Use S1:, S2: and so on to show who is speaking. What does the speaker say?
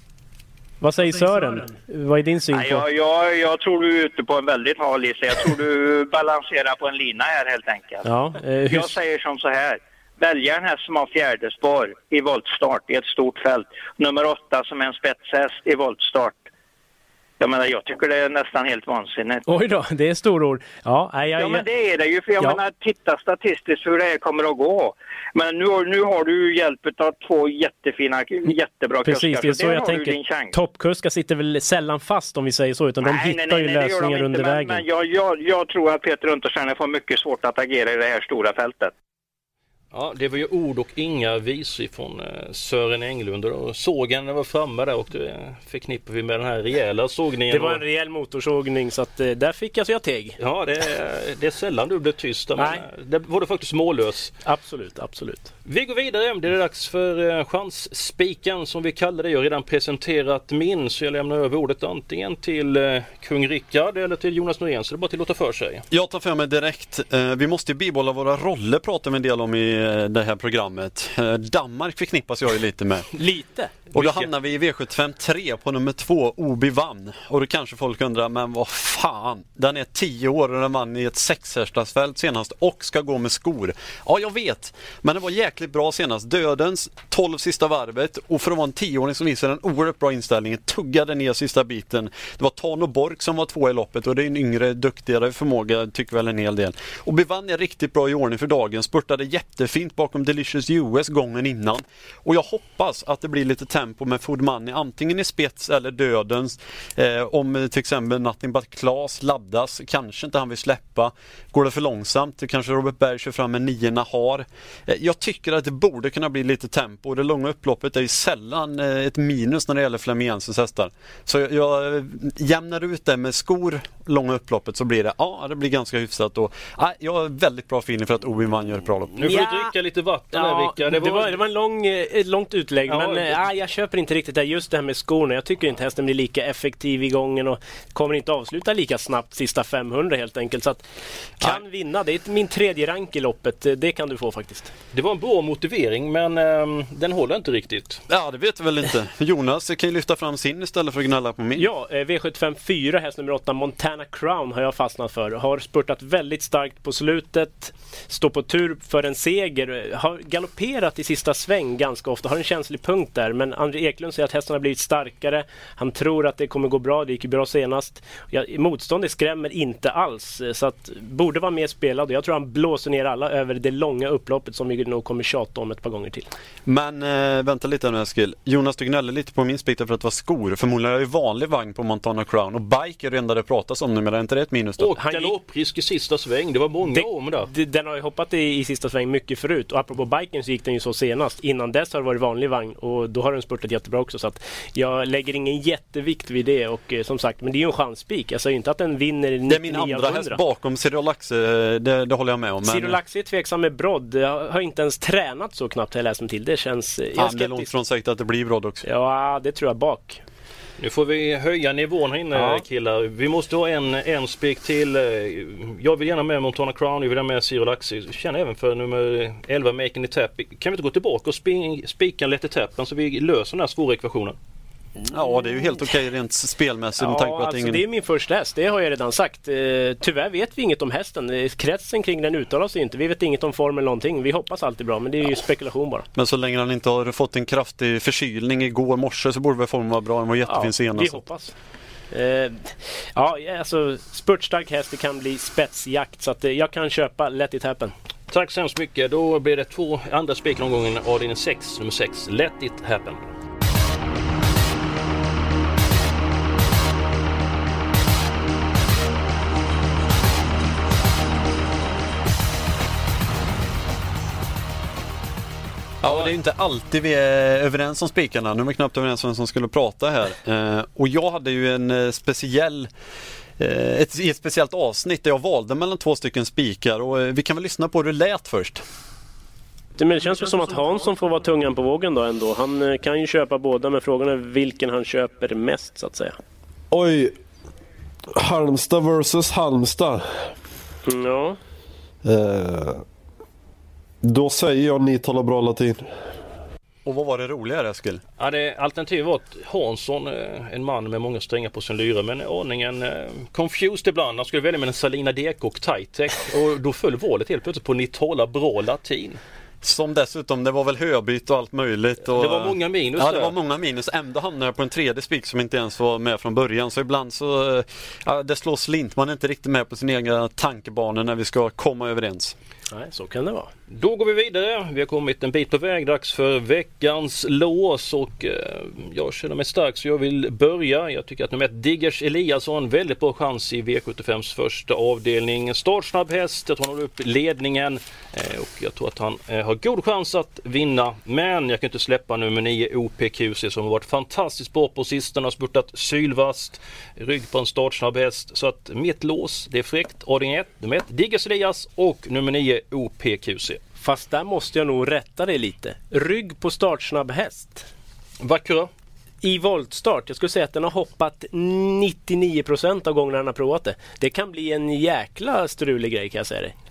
S1: Vad säger Sören? Vad är din syn på?
S2: jag, jag, jag tror du är ute på en väldigt hal is. Jag tror du balanserar på en lina här helt enkelt.
S1: Ja, eh, hur...
S2: Jag säger som så här. Välja en häst som har fjärde spår i voltstart i ett stort fält. Nummer åtta som är en spetshäst i voltstart. Jag menar, jag tycker det är nästan helt vansinnigt.
S1: Oj då, det är storord. Ja, nej, jag,
S2: Ja, men det är det ju. För jag
S1: Ja.
S2: menar, titta statistiskt hur det här kommer att gå. Men nu, nu har du ju hjälp av två jättefina, jättebra
S1: Precis,
S2: kuskar.
S1: det är så jag tänker. Toppkuskar sitter väl sällan fast om vi säger så, utan de hittar ju
S2: det gör de
S1: lösningar
S2: inte,
S1: under
S2: men,
S1: vägen.
S2: Men jag, jag, jag tror att Peter Untersteiner får mycket svårt att agera i det här stora fältet.
S3: Ja, det var ju ord och inga visor från eh, Sören Englund. Och sågen var framme där och det förknippar vi med den här rejäla sågningen.
S1: Det var en rejäl motorsågning så att eh, där fick jag så jag teg.
S3: Ja, det är, det är sällan du blir tyst där, men
S1: Nej.
S3: eh, det var du faktiskt mållös.
S1: Absolut, absolut.
S3: Vi går vidare. Det är dags för eh, chansspiken som vi kallar det. Jag har redan presenterat min så jag lämnar över ordet antingen till eh, kung Rickard eller till Jonas Norén. Så det är bara till att låta för sig.
S4: Jag tar för mig direkt. Eh, vi måste ju bibehålla våra roller pratar vi en del om i eh, det här programmet. Eh, Danmark förknippas jag ju lite med.
S1: Lite.
S4: Och då hamnar vi i V75 3 på nummer 2, Obi vann. Och då kanske folk undrar, men vad fan, den är 10 år och den vann i ett sexhästarsfält senast och ska gå med skor. Ja, jag vet, men det var jäkligt bra senast. Dödens 12 sista varvet och för att vara en 10-åring så visade den oerhört bra inställning. Tuggade ner sista biten. Det var Tano Borg som var två i loppet och det är en yngre, duktigare förmåga, tycker väl en hel del. Obi vann är riktigt bra i ordning för dagen, spurtade jättefint bakom Delicious US gången innan. Och jag hoppas att det blir lite tempo med Food Money, antingen i spets eller dödens. Eh, om till exempel Nothing But Klas laddas, kanske inte han vill släppa. Går det för långsamt, det kanske Robert Berg kör fram med nio Nahar. Eh, jag tycker att det borde kunna bli lite tempo. Det långa upploppet är ju sällan eh, ett minus när det gäller Flemienses hästar. Så jag, jag eh, jämnar ut det med skor, långa upploppet så blir det, ja det blir ganska hyfsat. Och, ah, nej, jag har väldigt bra feeling för att Obi Wan gör ett bra lopp.
S3: Nu får
S1: Ja
S3: dricka lite vatten
S1: Ja,
S3: Rickard.
S1: det, var, det var en lång, eh, ett långt utlägg
S3: Ja,
S1: men
S3: det-
S1: ah, jag köper inte riktigt det. Just det här med skorna. Jag tycker inte hästen blir lika effektiv i gången och kommer inte avsluta lika snabbt sista 500 helt enkelt. Så att kan vinna. Det är min tredje rank i loppet. Eh, Det kan du få faktiskt.
S3: Det var en bra motivering men ehm, den håller inte riktigt.
S4: Ja, det vet vi väl inte. Jonas kan ju lyfta fram sin istället för att gnälla på min.
S1: Ja, eh, V75 4, häst nummer 8, Montana Crown har jag fastnat för. Har spurtat väldigt starkt på slutet. Står på tur för en seger. Eh, Har galopperat i sista sväng ganska ofta. Har en känslig punkt där. Men André Eklund säger att hästen har blivit starkare. Han tror att det kommer gå bra. Det gick ju bra senast. Ja, motståndet skrämmer inte alls. eh, Så att borde vara mer spelad. Jag tror han blåser ner alla över det långa upploppet som vi nog kommer tjata om ett par gånger till.
S4: Men äh, vänta lite nu Eskil. Jonas du gnäller lite på min spik för att det var skor. Förmodligen är det ju vanlig vagn på Montana Crown och bike är det enda det pratas om nu men är inte det ett minus då?
S3: Och
S1: Han gick-
S3: galopprisk i sista sväng. Det var många
S1: Det-
S3: om där.
S1: det- Den har ju hoppat i, i sista sväng mycket mycket förut. Och apropå biken så gick den ju så senast. Innan dess har det varit vanlig vagn och då har den spurtat jättebra också. Så att jag lägger ingen jättevikt vid det. Och eh, som sagt, men det är ju en chanspik. Jag säger inte att den vinner 99
S4: Det är min andra häst bakom Cyrolaxe, det, det håller jag med om. Men...
S1: Cyrolaxe är tveksam med brodd. Jag har inte ens tränat så knappt har jag läst mig till. Det känns... Jag är
S4: men det är långt från säkert att det blir brodd också.
S1: Ja, det tror jag bak.
S3: Nu får vi höja nivån här inne
S1: Ja.
S3: killar. Vi måste ha en, en spik till. Jag vill gärna med Montana Crown, jag vill ha med Laxi. Jag Känner även för nummer 11 Making the Tap. Kan vi inte gå tillbaka och spi- spika en Let it Tappen så vi löser den här svåra ekvationen?
S4: Ja, det är ju helt okej rent spelmässigt med tanke
S1: Ja,
S4: på att
S1: alltså
S4: ingen...
S1: det är min första häst, det har jag redan sagt. Eh, tyvärr vet vi inget om hästen. Eh, Kretsen kring den uttalar sig inte. Vi vet inget om formen eller någonting. Vi hoppas alltid bra, men det är ju spekulation bara.
S4: Men så länge han inte har fått en kraftig förkylning igår morse så borde väl formen vara bra. Den var jättefin
S1: vi
S4: senast.
S1: hoppas. Eh, ja, alltså spurtstark häst, det kan bli spetsjakt. Så att, eh, jag kan köpa Let it happen.
S3: Tack så hemskt mycket. Då blir det två andra spikar omgången. Avdelning 6, nummer 6. Let it happen.
S4: Ja, det är ju inte alltid vi är överens om spikarna. Nu är vi knappt överens om vem som skulle prata här. Eh, och jag hade ju en eh, speciell eh, ett, ett speciellt avsnitt där jag valde mellan två stycken spikar och vi kan väl lyssna på hur det lät först.
S1: Det, men det känns väl som att Hansson får vara tungan på vågen då ändå. Han kan ju köpa båda, men frågan är vilken han köper mest så att säga.
S5: Oj. Halmstad versus Halmstad.
S1: Mm, Ja,
S5: då säger jag ni talar bra latin.
S4: Och vad var det roligare Eskil?
S3: Ja, det, alternativet var att Hansson, eh, en man med många strängar på sin lyra, men aningen eh, confused ibland. Han skulle välja mellan Salina DK och Titec och då föll valet helt plötsligt på ni talar bra latin.
S4: Som dessutom, det var väl höbyte och allt möjligt. Och,
S3: Det var många minus
S4: Ja, det var många minus. Ändå hamnade jag på en tredje spik som inte ens var med från början. Så ibland så, eh, ja, det slår slint. Man är inte riktigt med på sin egna tankebanor när vi ska komma överens.
S1: nej, så kan det vara.
S3: Då går vi vidare. Vi har kommit en bit på väg. Dags för veckans lås och eh, jag känner mig stark så jag vill börja. Jag tycker att nummer ett Diggers Eliasson, väldigt bra chans i V75s första avdelning. Startsnabb häst, jag tror han håller upp ledningen eh, och jag tror att han eh, har god chans att vinna. Men jag kan inte släppa nummer 9 OPQC som har varit fantastiskt bra på sistone, har spurtat sylvast, rygg på en startsnabb häst. Så att mitt lås, det är fräckt. Avdelning 1, nummer 1 Diggers Elias och nummer 9 OPQC.
S1: Fast där måste jag nog rätta dig lite. Rygg på startsnabb häst.
S3: Vackra.
S1: I voltstart, jag skulle säga att den har hoppat 99% av gångerna den har provat det. Det kan bli en jäkla strulig grej kan jag säga dig.